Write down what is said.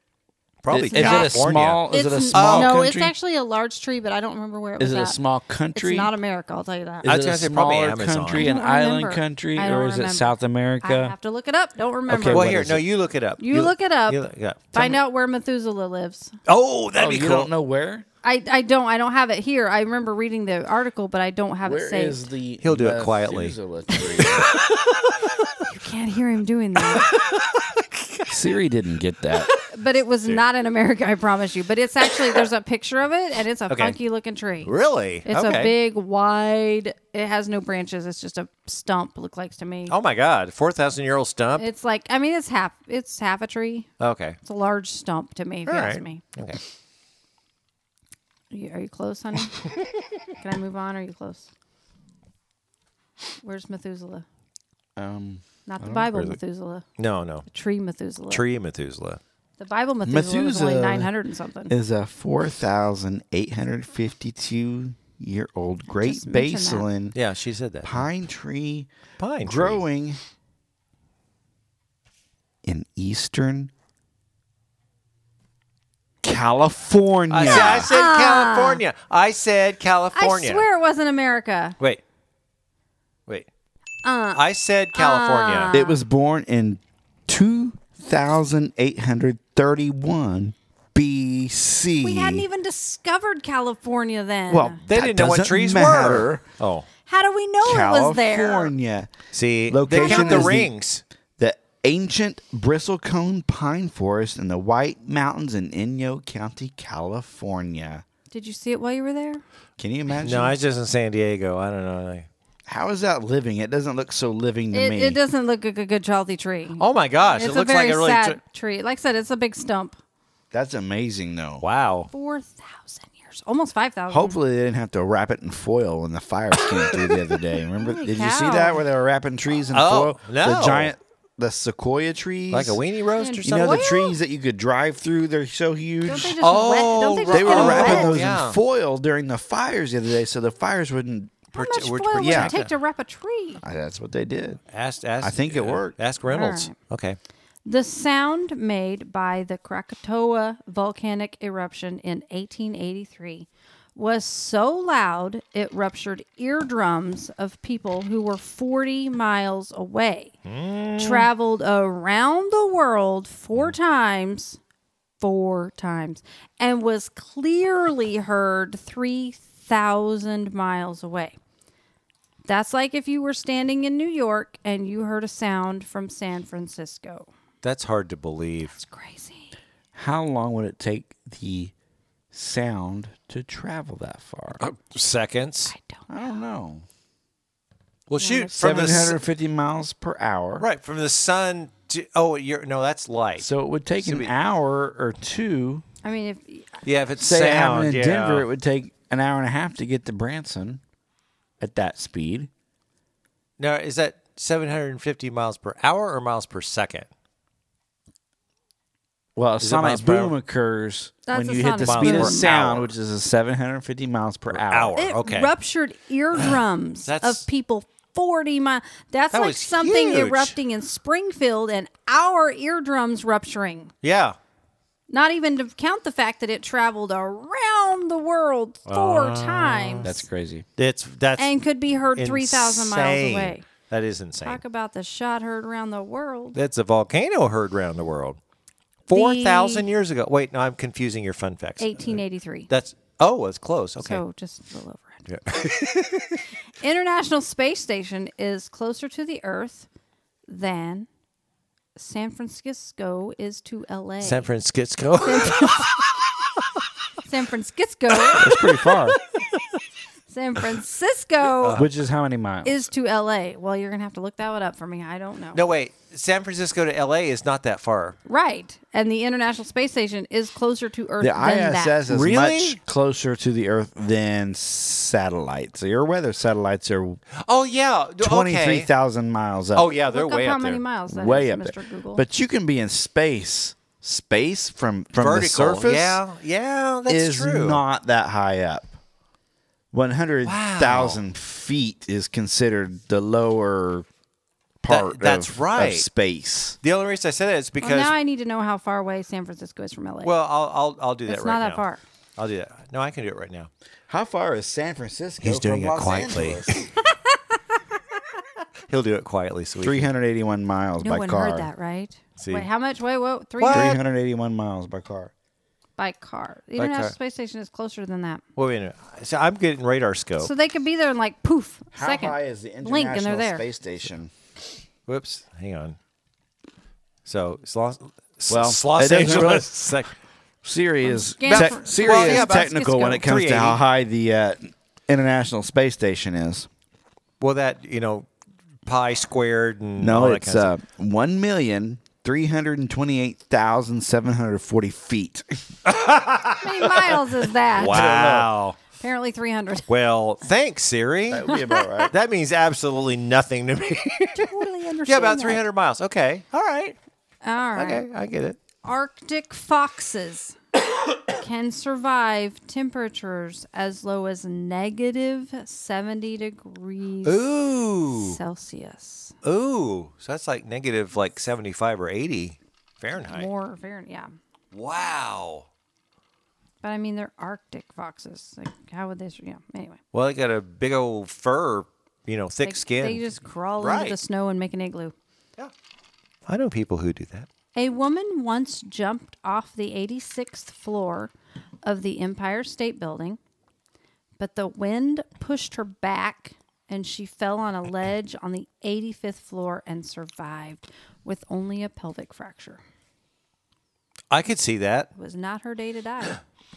Probably is, is it a California. small? Is it a It's- small no, country? it's actually a large tree, but I don't remember where it was is it a at. small country? It's not America, I'll tell you that. Is I I was it a gonna say probably smaller Amazon. country, I an don't island remember. country, I don't or is it remember. South America? have to look it up. Don't remember. Okay, well, what here, is no, it? you look it up. you, look it up. you look- yeah. Find out where Methuselah lives. Oh, that'd oh, be you cool. don't know where? I, I don't I don't have it here. I remember reading the article, but I don't have Where it saved. is the? He'll do it quietly. Methuselah tree? You can't hear him doing that. Siri didn't get that. but it was not in America, I promise you. But it's actually there's a picture of it, and it's a Okay. funky looking tree. Really? It's okay. a big, wide. It has no branches. It's just a stump. Looks like to me. Oh my God, four thousand year old stump. It's like I mean, it's half. It's half a tree. okay. It's a large stump to me. If All you right. ask me. Okay. Are you, are you close, honey? Can I move on? Are you close? Where's Methuselah? Um, Not the Bible Methuselah. No, no. Tree Methuselah. Tree Methuselah. The Bible Methuselah, was only Methuselah nine hundred and something. is a four thousand eight hundred fifty-two year old Great Just mention that. Baseline Yeah, she said that. pine tree Pine tree. growing in eastern California. I, said, I said California. I said California. Ah. I swear it wasn't America. Wait. Wait. Uh, I said California. It was born in 2831 BC. We hadn't even discovered California then. Well, they that didn't know what doesn't trees matter. were. Oh. how do we know it was there? California. See, Location they count the is the- rings. The ancient bristlecone pine forest in the White Mountains in Inyo County, California. Did you see it while you were there? Can you imagine? No, I was just in San Diego. I don't know. I- How is that living? It doesn't look so living to It, me. it doesn't look like a good healthy tree. Oh my gosh. it's it a looks very like a really. sad tr- tree. Like I said, it's a big stump. That's amazing, though. wow. Four thousand years, almost five thousand. Hopefully, they didn't have to wrap it in foil when the fires came through the other day. Remember? Holy did you see cow. that where they were wrapping trees in Oh, foil? no. The giant, the sequoia trees, Like a weenie roast or You know something? the trees that you could drive through. They're so huge. Don't they just Oh, wet? Don't they just they get were Oh, wrapping wet? those yeah. in foil during the fires the other day, so the fires wouldn't. How Prote- much we're- foil would yeah. it take to wrap a tree? Ah, That's what they did. Ask, ask, uh, I think it worked. Ask Reynolds. All Okay. The sound made by the Krakatoa volcanic eruption in 1883 was so loud it ruptured eardrums of people who were 40 miles away. Traveled around the world four times, four times, and was clearly heard 3,000 miles away. That's like if you were standing in New York and you heard a sound from San Francisco. That's hard to believe. It's crazy. How long would it take the sound to travel that far? Seconds. I don't know. Well, shoot. From Seven the, s- hundred fifty miles per hour. right. From the sun to. Oh, you're. No, that's light. So it would take an hour or two. I mean, if yeah, if it's Say it happened sound. in yeah. Denver, it would take an hour and a half to get to Branson at that speed. Now, is that 750 miles per hour or miles per second? Well, a it miles sonic per hour? boom occurs That's when a you hit the sonic speed boom. of Miles per sound, hour. which is a 750 miles per hour. hour. it okay. ruptured eardrums That's- of people 40 miles. That's That like was something huge. erupting in Springfield and our eardrums rupturing. Yeah. Not even to count the fact that it traveled around the world four Ah. times That's crazy. It's that's and could be heard 3,000 miles insane. away. That is insane. Talk about the shot heard around the world. That's a volcano heard around the world. 4,000 years ago. Wait, no, I'm confusing your fun facts. 1883. That's, oh, it's close. Okay. So just a little over. Yeah. International Space Station is closer to the Earth than San Francisco is to LA. San Francisco. San Francisco That's pretty far. San Francisco Uh. Which is how many miles? is to LA. Well, you're gonna have to look that one up for me. I don't know. No, wait. San Francisco to LA is not that far. Right, and the International Space Station is closer to Earth The than ISS that. is Really? much closer to the Earth than satellites. Your weather satellites are Oh yeah, D- okay. twenty-three thousand miles up. Oh yeah, they're Look way up how up many there. miles that way is, up Mr. there. Google. But you can be in space. Space from from Vertical. the surface yeah, yeah, that's is true. not that high up. One hundred thousand feet is considered the lower part. that's of- right. Of space. the only reason I said that is because well, now I need to know how far away San Francisco is from LA. well, I'll I'll, I'll do that it's right not that now. far. I'll do that. No, I can do it right now. How far is San Francisco? He's doing from it Los quietly. Angeles? He'll do it quietly. So we Three can- hundred eighty-one miles No by one car. heard that, right? See. Wait, how much? Wait, whoa, three What? Three hundred eighty-one miles by car. by car. The By International car. Space Station is closer than that, Wait a minute. So I'm getting radar scope. so they could be there in like poof How second. high is the International blink and they're there. Space Station? Whoops. Hang on. So it's Los, Well, well, Los it doesn't Angeles. really- Sec- Siri is Scan tec- for- Siri Well, is yeah, but it's- technical it's when it going comes to 380. how high the uh, International Space Station is. well, that you know, pi squared and all No, that it's kind of uh, one million three hundred and twenty-eight thousand seven hundred forty feet. How many miles is that? stuff. Wow. Apparently three hundred. Well, thanks, Siri. That'd be about right. That means absolutely nothing to me. totally understand. yeah, about that. 300 miles. Okay. All right. All right. Okay. I get it. Arctic foxes can survive temperatures as low as negative 70 degrees Ooh. Celsius. Ooh. So that's like negative like 75 or 80 Fahrenheit. More, very, yeah. Wow. But I mean, they're Arctic foxes. Like, how would they? sur- Yeah. Anyway, Well, they got a big old fur, you know, thick they, skin. they just crawl Right. into the snow and make an igloo. Yeah. I know people who do that. A woman once jumped off the 86th floor of the Empire State Building, but the wind pushed her back and she fell on a ledge on the 85th floor and survived with only a pelvic fracture. I could see that. It was not her day to die.